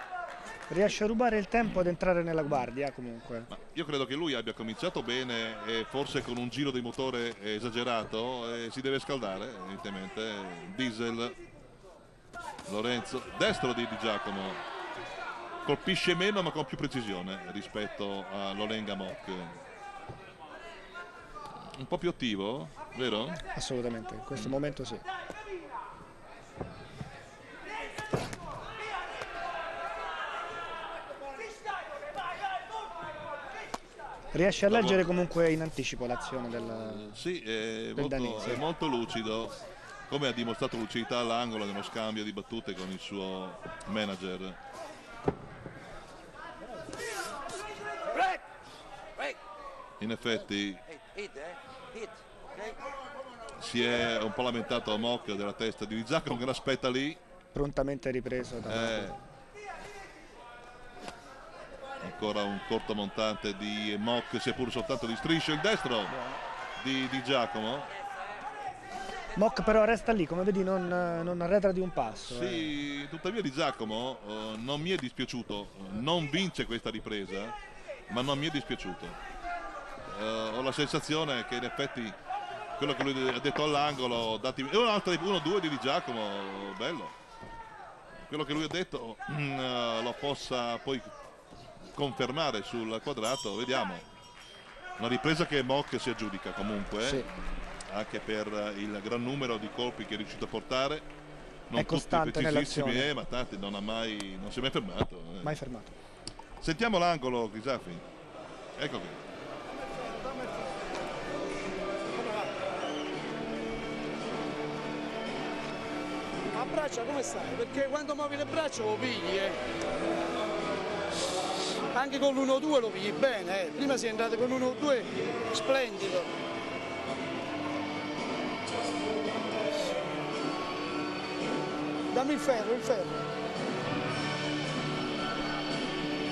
Riesce a rubare il tempo ad entrare nella guardia comunque. Ma io credo che lui abbia cominciato bene e forse con un giro di motore esagerato e si deve scaldare evidentemente. Diesel, Lorenzo, destro di, di Giacomo. Colpisce meno ma con più precisione rispetto a Lolenga Mock. Un po' più attivo, vero? Assolutamente, in questo momento sì. Riesce a leggere comunque in anticipo l'azione del... Sì, è Del molto, è molto lucido, come ha dimostrato lucidità all'angolo nello scambio di battute con il suo manager. In effetti si è un po' lamentato a Mock della testa di Giacomo che l'aspetta lì. prontamente ripreso da... Eh. Ancora un corto montante di Mock, seppur soltanto di striscio, il destro di, di Giacomo. Mock però resta lì, come vedi non, non arretra di un passo. eh. Sì, tuttavia di Giacomo eh, non mi è dispiaciuto, non vince questa ripresa, ma non mi è dispiaciuto. Eh, ho la sensazione che in effetti quello che lui ha detto all'angolo, dati, e un altro, uno, due di Di Giacomo, bello. Quello che lui ha detto eh, lo possa poi confermare sul quadrato, vediamo. Una ripresa che Mock si aggiudica comunque. Sì. anche per il gran numero di colpi che è riuscito a portare. Non È costante tutti precisissimi, nell'azione. eh, ma tanti non, ha mai, non si è mai fermato. eh. Mai fermato. Sentiamo l'angolo, Grisaffi. Ecco qui. A braccia come stai? Perché quando muovi le braccia lo pigli, eh. Anche con l'1-2 lo pigli bene, eh. Prima sei entrato con l'1-2 splendido. Dammi il ferro, il ferro.